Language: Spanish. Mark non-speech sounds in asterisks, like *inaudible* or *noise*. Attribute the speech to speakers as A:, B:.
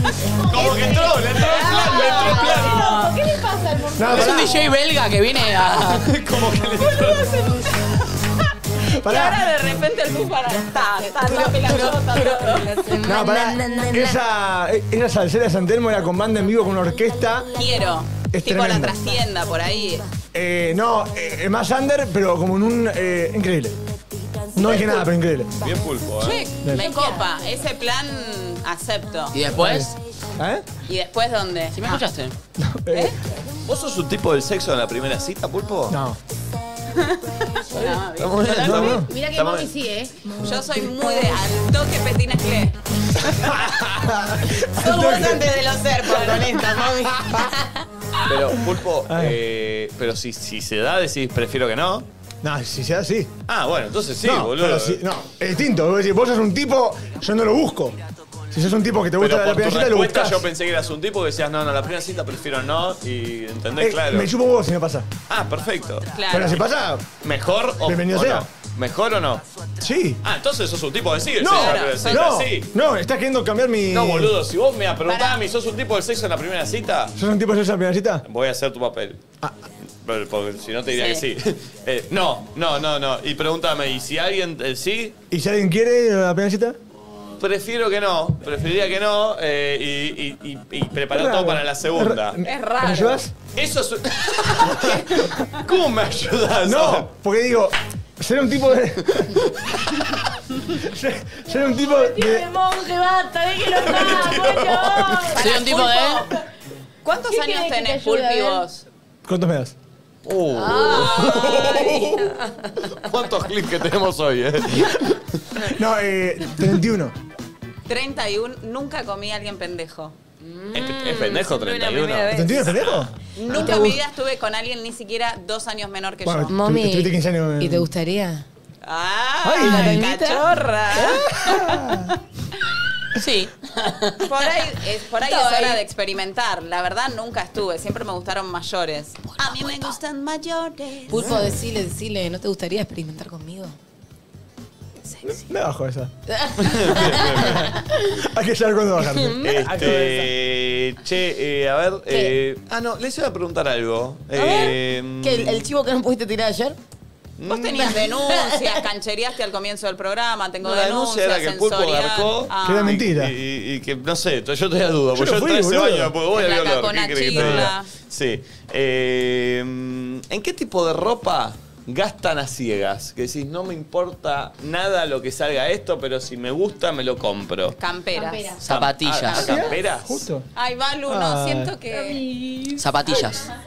A: Como que entró, le entró el plan, le entró el plan.
B: ¿Qué le pasa al mortal?
C: es un DJ belga que viene a.
A: *laughs* Como que le
D: Y
E: Pará.
D: ahora de repente el pulpo para... Ta, ta, tope la chota, todo.
E: No, pará. Esa, esa salsera de San Telmo era con banda en vivo, con una orquesta.
D: Quiero.
E: Es
D: tipo
E: tremendo.
D: la trascienda por ahí.
E: Eh, no, eh, más under, pero como en un... eh, increíble. No dije nada, pero increíble.
A: Bien pulpo, eh.
D: Che, me copa. Ese plan acepto.
C: ¿Y después?
E: ¿Eh?
D: ¿Y después dónde? Ah. Si me
C: escuchaste.
A: ¿Vos sos un tipo del sexo en la primera cita, Pulpo?
E: No.
A: Estamos bien, estamos bien.
B: Mira que
A: Estamos
B: mami
A: bien.
B: sí, ¿eh?
D: Yo soy muy de al toque petinaclé. Somos antes de los serpos con esta, mami.
A: Pero, Pulpo,
E: Ah.
A: eh, pero si, si se da, decís prefiero que no.
E: No, si se da, sí.
A: Ah, bueno, entonces sí,
E: no,
A: boludo.
E: pero si- no, es distinto. Vos, decís, vos sos un tipo, yo no lo busco. Si sos un tipo que te gusta
A: Pero por
E: la
A: tu
E: pedacita, lo
A: respuesta
E: buscas.
A: yo pensé que eras un tipo que decías, no, no, la primera cita prefiero no, y entendés, claro.
E: Eh, Me chupo vos si me pasa.
A: Ah, perfecto.
D: Claro.
E: Pero si pasa,
A: ¿Mejor o,
E: Bienvenido
A: o
E: sea.
A: no? ¿Mejor o no?
E: sí.
A: Ah, entonces sos un tipo de sexo.
E: No,
A: en la primera cita,
E: no,
A: sí.
E: no, estás queriendo cambiar mi.
A: No, boludo, si vos me preguntás a mí, ¿sos un tipo del sexo en la primera cita?
E: ¿Sos un tipo de esa primera cita?
A: Voy a hacer tu papel.
E: Ah,
A: Pero, Porque si no te diría
D: Sí.
A: que sí. Eh, no, no, no, no. Y pregúntame, ¿y si alguien eh, sí?
E: ¿Y si alguien quiere la primera cita?
A: Prefiero que no. Preferiría que no. eh, y, y, y- y preparar
E: Raro.
A: todo para la segunda.
E: Es
D: raro.
E: ¿Me ayudás?
A: Eso es. un- ¿Cómo me Ah. ayudas?
E: No, porque digo, ser un tipo
A: *laughs*
E: de. ser, ser un tipo de.
B: monje, basta, déjelo acá, coño.
C: Soy un tipo de.
D: ¿Cuántos
B: ¿Qué
D: años
B: querés que
D: tenés,
B: te ayude, eh?
D: Pulpi,
B: a ver?
D: vos?
E: ¿Cuántos me das?
A: Uh.
D: Ay.
A: ¿Cuántos clips que tenemos hoy, eh?
E: No, eh, 31.
D: 31. Nunca comí a alguien pendejo.
A: Es, es pendejo
D: Siempre una
A: 31.
D: primera vez.
E: ¿31 es pendejo?
D: Nunca en mi vida estuve con alguien ni siquiera dos años menor que yo.
E: Bueno,
F: Mami,
E: tu- tuviste 15 años.
F: ¿y te gustaría?
D: ¡Ay,
F: ¿La
D: la
F: tanguita?
D: Ah, cachorra! *laughs*
C: Sí.
D: Por ahí, es, por ahí
F: Estaba
D: es hora
F: ahí.
D: de experimentar. La verdad, nunca estuve. Siempre me gustaron mayores. A mí me gustan mayores.
F: Pulpo, decile, decile, ¿no te gustaría experimentar conmigo?
E: Me bajo
F: *laughs*
E: esa. Hay que saber cuándo bajarse.
F: Este,
A: Este, che, eh, a ver.
F: ¿Qué?
A: eh, ah, no, les iba a preguntar algo.
F: A ver,
A: Eh,
F: ¿qué, el, el chivo que no pudiste tirar ayer? Mm.
D: Vos tenías
E: *laughs*
D: denuncias, canchereaste al comienzo del programa, tengo
A: No, la
D: denuncias,
A: denuncia era que el pulpo
D: sensorial.
A: garcó.
D: Ah.
E: Que era mentira.
A: Y, y- y que, no sé, yo tenía duda. Porque yo,
E: Yo no
A: entré
E: fui,
A: a ese
E: boludo.
A: baño, porque voy
D: En
A: a
D: la
A: violar.
D: cacona
A: ¿qué querés que te
D: chila.
A: diga? Sí. Eh, ¿En qué tipo de ropa gastan a ciegas? Que decís, no me importa nada lo que salga esto, pero si me gusta, me lo compro.
D: Camperas.
B: Campera.
A: Ah, ah,
C: Zapatillas.
A: ¿Camperas?
E: Justo.
D: Ay, Balu,
E: Ay.
D: no, siento que...
C: Zapatillas.